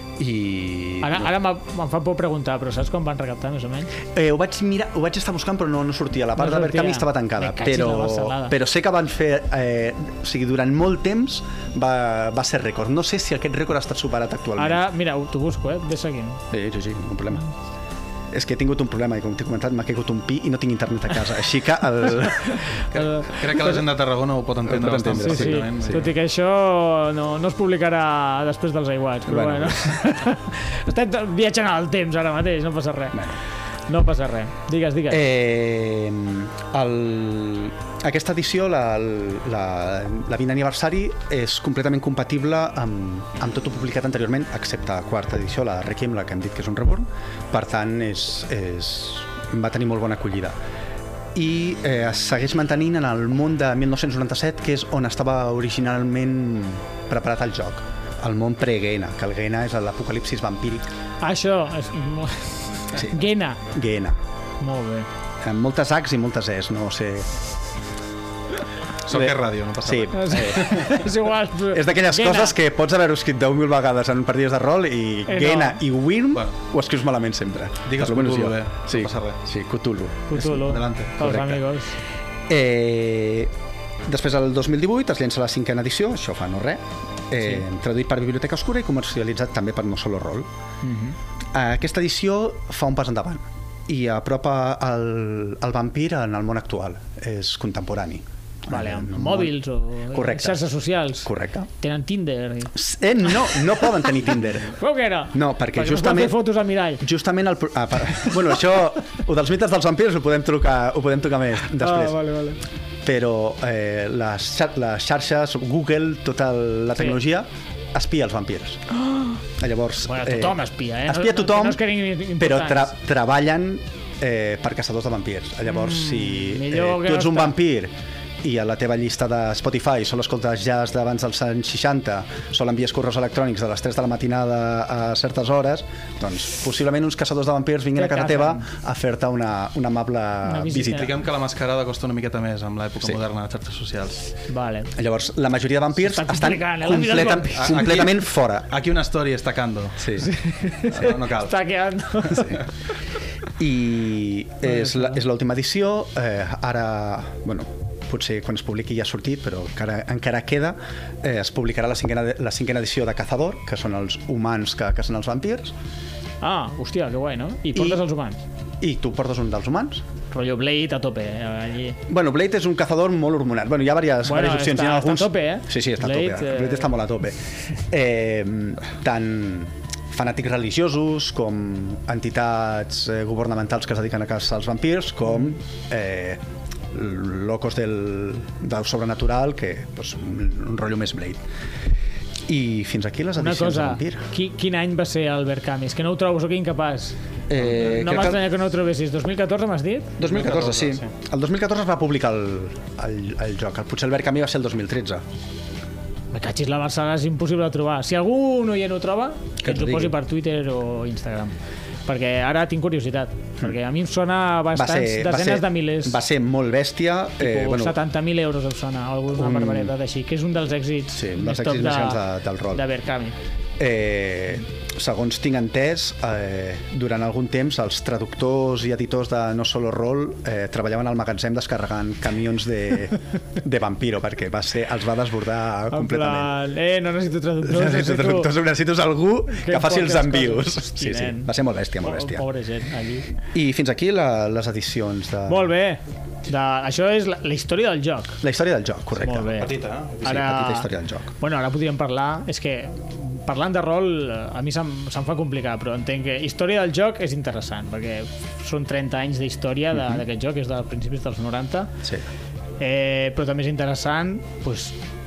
I... Ara, ara m'ha- me'n fa por preguntar, però saps quan van recaptar, més o menys? Eh, ho, vaig mirar, ho vaig estar buscant però no, no sortia, la part No no de sortia. Verkami estava tancada, Me cachis la però, barcelada. però sé que van fer, eh, o sigui, durant molt temps va, va ser rècord. No sé si aquest rècord ha estat superat actualment. Ara, mira, ho- t'ho busco, eh? Ve seguint. Sí, sí, sí, un problema. És que he tingut un problema i com t'he comentat m'ha caigut un pi i no tinc internet a casa, així que el... El- Crec que la gent de Tarragona ho pot entendre Ho pot bastant entendre, Sí, sí. perfectament. sí. Sí. Tot i que això no, no es publicarà després dels aiguats, però bueno. Bueno. bueno. Estem t- viatjant al temps ara mateix, no passa res. Bueno. No passa res. Digues, digues. Eh, Eh, el... Aquesta edició, la, la, la 20 aniversari, és completament compatible amb, amb tot el publicat anteriorment, excepte la quarta edició, la Requiem, la que hem dit que és un reborn. Per tant, és, és... va tenir molt bona acollida. I eh, es segueix mantenint en el món de 1997, que és on estava originalment preparat el joc el món pre-Gena, que el Gena és l'apocalipsis vampíric. Això és... mo- Sí. Gena. Gena. Molt bé. Amb moltes H's i moltes Es, no sé... Soc que és ràdio, no passa Sí, res. És, és igual. Eh. És d'aquelles Gena. coses que pots haver-ho escrit 10.000 vegades en partides de rol i Eh, no. Gena i Wyrm Bueno. ho escrius malament sempre. Digues Almenys Cthulhu, jo. bé, no Sí, passa res. Sí, Cthulhu. Cthulhu. Adelante. Pels Correcte. amigos. Eh, després, el 2018, es llença la cinquena edició, això fa no res, eh, sí. traduït per Biblioteca Oscura i comercialitzat també per No Solo Roll. Mhm. Eh, Aquesta edició fa un pas endavant i apropa el, el vampir en el món actual. És contemporani. Vale, Eh, amb no- mòbils o Correcte. xarxes socials. Correcte. Tenen Tinder. i- Eh, no, no poden tenir Tinder. Veu que era? No, perquè no perquè es pot justament- fer fotos al mirall. Justament el... pro- Ah, per... bueno, això, o dels mites dels vampirs ho podem trucar, ho podem trucar més després. Ah, vale, vale. però eh, les, xar les xarxes, Google, tota la tecnologia, sí. espia els vampirs. Oh! Llavors, Bueno, tothom espia, eh? Espia No- tothom, no es creguin però importants. tra treballen eh, per caçadors de vampirs. Llavors, mm, si eh, millor que tu ets un no estar. vampir i a la teva llista de Spotify sol escoltes jazz d'abans dels anys 60, sol envies correus electrònics de les 3 de la matinada a certes hores, doncs possiblement uns caçadors de vampirs vinguin Te a casa teva cacen. a fer-te una, una amable visita. visita. Diguem que la mascarada costa una miqueta més amb l'època Sí. sí. moderna de les xarxes socials. Vale. Llavors, la majoria de vampirs S'està estan complicant, eh, la vida dels completa, vampirs. completament fora. Aquí una història està cando. Sí. No, no cal. Està quedant... I és la- és l'última edició. Eh, ara, bueno, potser quan es publiqui ja ha sortit, però encara, encara queda. Eh, es publicarà la cinquena, la cinquena edició de Cazador, que són els humans que cacen els vampirs, Ah, hòstia, que guai, no? I portes I- els humans. i tu portes un dels humans. Rollo Blade a tope, eh, allí. Bueno, Blade és un cazador molt hormonat. Bueno, hi ha diverses, Bueno, bueno, diverses opcions. està- hi ha està alguns... a tope, eh? Sí, sí, està Blade, a tope. Eh... eh, Blade està molt a tope. Eh, tant fanàtics religiosos com entitats eh, governamentals que es dediquen a caçar els vampirs, com eh, locos del, del sobrenatural, que pues, un un rotllo més Blade. I fins aquí les Una edicions de cosa, vampir. qui, quin any va ser Albert Camus? Que no ho trobo, sóc incapaç. Eh, no crec que- m'estranya que no ho trobessis. 2014 m'has dit? 2014, sí. El 2014 es va publicar el, el, el joc. Potser el Verk Camí va ser el 2013. Me catxis la Barcelona, és impossible de trobar. Si algú no hi ho troba, que, Que ens ho ens digui. posi per Twitter o Instagram. Perquè ara tinc curiositat. Perquè a mi em sona Hmm. va bastants ser, va desenes ser, de milers. Va ser molt bèstia. eh, Eh, bueno, 70.000 euros em sona, o alguna un- barbaritat així, que és un dels èxits Sí, un més dels èxits top més grans de- del rol. de Verkami. eh, segons tinc entès, eh, durant algun temps els traductors i editors de No Solo Roll eh, treballaven al magatzem descarregant camions de, de Vampiro, perquè va ser, els va desbordar En completament. plan, eh, no necessito traductor, No, necessito traductors, necessito algú que em faci porti els les envios. coses. Hosti, Sí, sí, nen. va ser molt bèstia, molt Po- bèstia. Pobre gent, allí. I fins aquí la, les edicions de... Molt bé. De, això és la, la història del joc. La història del joc, correcte. Molt bé. Petita, eh? Sí, petita història del joc. Bueno, ara podríem parlar... És que parlant de rol, eh, a mi se'm, se'm fa complicar, però entenc que història del joc és interessant, perquè són 30 anys d'història de- Mhm. d'aquest joc, és de principis dels 90, Sí. eh, però també és interessant pues,